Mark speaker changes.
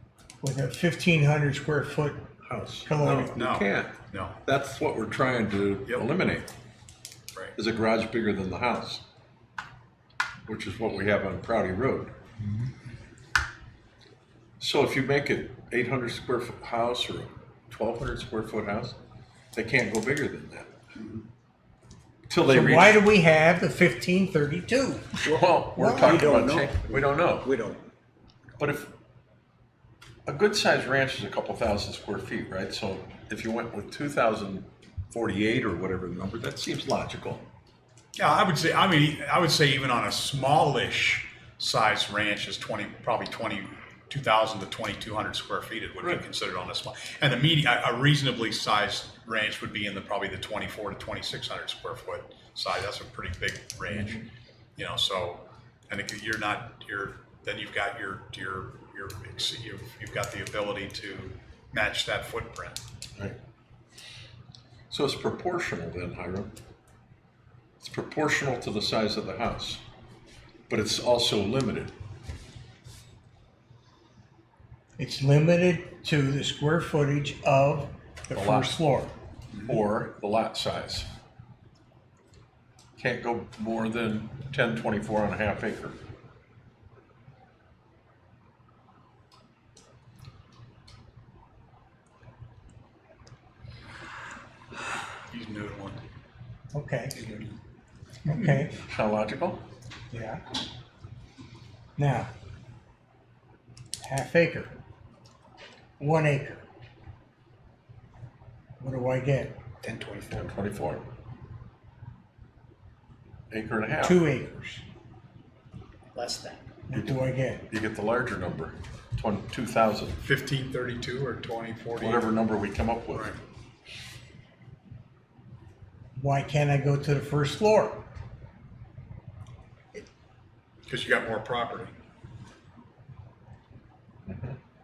Speaker 1: with a fifteen hundred square foot
Speaker 2: house.
Speaker 3: No,
Speaker 1: pillow?
Speaker 3: you
Speaker 2: No.
Speaker 3: can't.
Speaker 2: No.
Speaker 3: That's what we're trying to
Speaker 2: Yep.
Speaker 3: eliminate,
Speaker 2: Right.
Speaker 3: is a garage bigger than the house, which is what we have on Prouty Road. So if you make it eight hundred square foot house or twelve hundred square foot house, they can't go bigger than that.
Speaker 2: Mm-hmm.
Speaker 3: Till they
Speaker 1: So why
Speaker 3: reach,
Speaker 1: do we have the fifteen thirty-two?
Speaker 3: well, we're
Speaker 4: Why? We
Speaker 3: talking
Speaker 4: don't
Speaker 3: about,
Speaker 4: know.
Speaker 3: change- we don't know,
Speaker 4: We don't.
Speaker 3: but if, a good sized ranch is a couple thousand square feet, right? So if you went with two thousand forty-eight or whatever the number, that seems logical.
Speaker 2: Yeah, I would say. I mean, I would say even on a smallish size ranch is twenty, probably twenty two thousand to twenty two hundred square feet. It would
Speaker 3: Right.
Speaker 2: be considered on a small, and a medi- a a reasonably sized ranch would be in the probably the twenty four to twenty six hundred square foot size. That's a pretty big ranch,
Speaker 3: Mm-hmm.
Speaker 2: you know. So, and if you're not, you're then you've got your your your ex- you've, you've got the ability to match that footprint.
Speaker 3: Right. So it's proportional then, Hiram. It's proportional to the size of the house, but it's also limited.
Speaker 1: It's limited to the square footage of the
Speaker 3: The lot.
Speaker 1: first floor.
Speaker 3: Or the lot size. Can't go more than ten twenty-four and a half acre.
Speaker 2: He's noodling.
Speaker 1: Okay. Okay,
Speaker 3: Sound logical?
Speaker 1: yeah. Now, half acre, one acre. What do I get?
Speaker 4: Ten twenty-four.
Speaker 3: Ten twenty-four. Acre and a half.
Speaker 1: Two acres.
Speaker 5: less than.
Speaker 1: What do I get?
Speaker 3: You get the larger number, twenty, two thousand,
Speaker 2: Fifteen thirty two or twenty forty.
Speaker 3: whatever number we come up with.
Speaker 2: Right.
Speaker 1: Why can't I go to the first floor?
Speaker 2: because you got more property.